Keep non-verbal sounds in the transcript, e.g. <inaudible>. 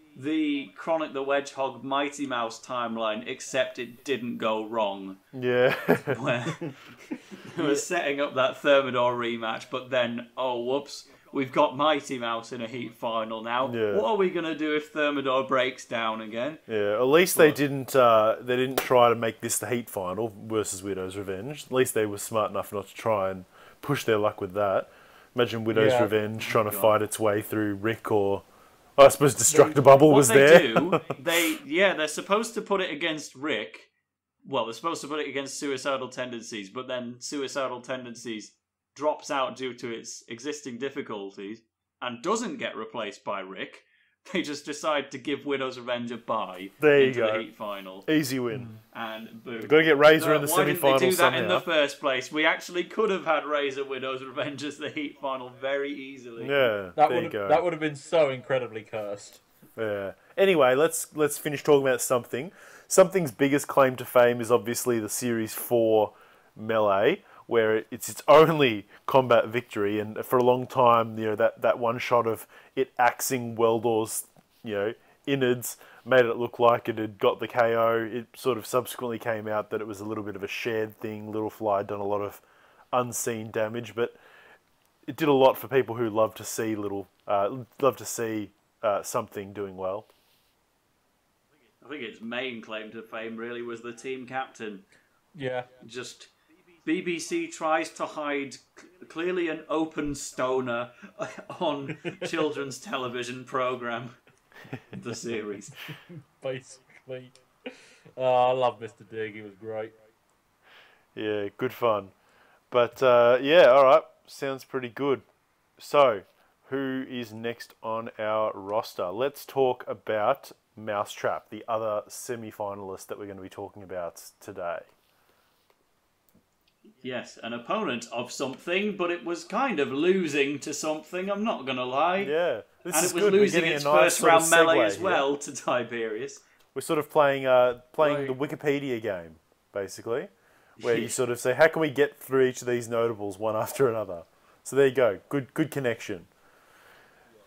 the Chronic the Wedgehog Mighty Mouse timeline, except it didn't go wrong. yeah. <laughs> where they <laughs> were setting up that Thermidor rematch, but then, oh, whoops, we've got Mighty Mouse in a heat final now. Yeah. What are we going to do if Thermidor breaks down again? yeah. At least they didn't. Uh, they didn't try to make this the Heat final versus Widow's Revenge. At least they were smart enough not to try and push their luck with that. Imagine Widow's Yeah. Revenge trying to God. fight its way through Rick or. I suppose Destructor Bubble was they there. do, they, yeah, they're supposed to put it against Rick. Well, they're supposed to put it against Suicidal Tendencies, but then Suicidal Tendencies drops out due to its existing difficulties and doesn't get replaced by Rick. <laughs> they just decide to give Widow's Revenge a bye There you into go. the Heat final, Easy win. and boom. Got to get Razer Uh, in the why didn't they semi-final do that somehow. in the first place? We actually could have had Razer Widow's Revenge as the Heat final very easily. yeah, That there you would go. that would have been so incredibly cursed. Yeah. Anyway, let's let's finish talking about Sumpthing. Sumpthing's biggest claim to fame is obviously the Series Four melee, where it's its only combat victory, and for a long time, you know that that one shot of it axing Weldor's, you know, innards made it look like it had got the KO. It sort of subsequently came out that it was a little bit of a shared thing. Little Fly had done a lot of unseen damage, but it did a lot for people who love to see little, uh, love to see uh, something doing well. I think its main claim to fame really was the team captain. Yeah. Just BBC tries to hide c- clearly an open stoner <laughs> on children's television program. <laughs> The series. Basically. Oh, I love Mr. Dig. He was great. Yeah, good fun. But uh, yeah, all right, sounds pretty good. So, who is next on our roster? Let's talk about Mousetrap, the other semi-finalist that we're going to be talking about today. Yes, an opponent of something, but it was kind of losing to something. I'm not gonna lie. Yeah, this and is it was good. Losing its nice first sort of round melee segue as well to Tiberius. We're sort of playing uh, playing Right. the Wikipedia game, basically, where you sort of say, how can we get through each of these notables one <laughs> after another? So there you go. Good good connection.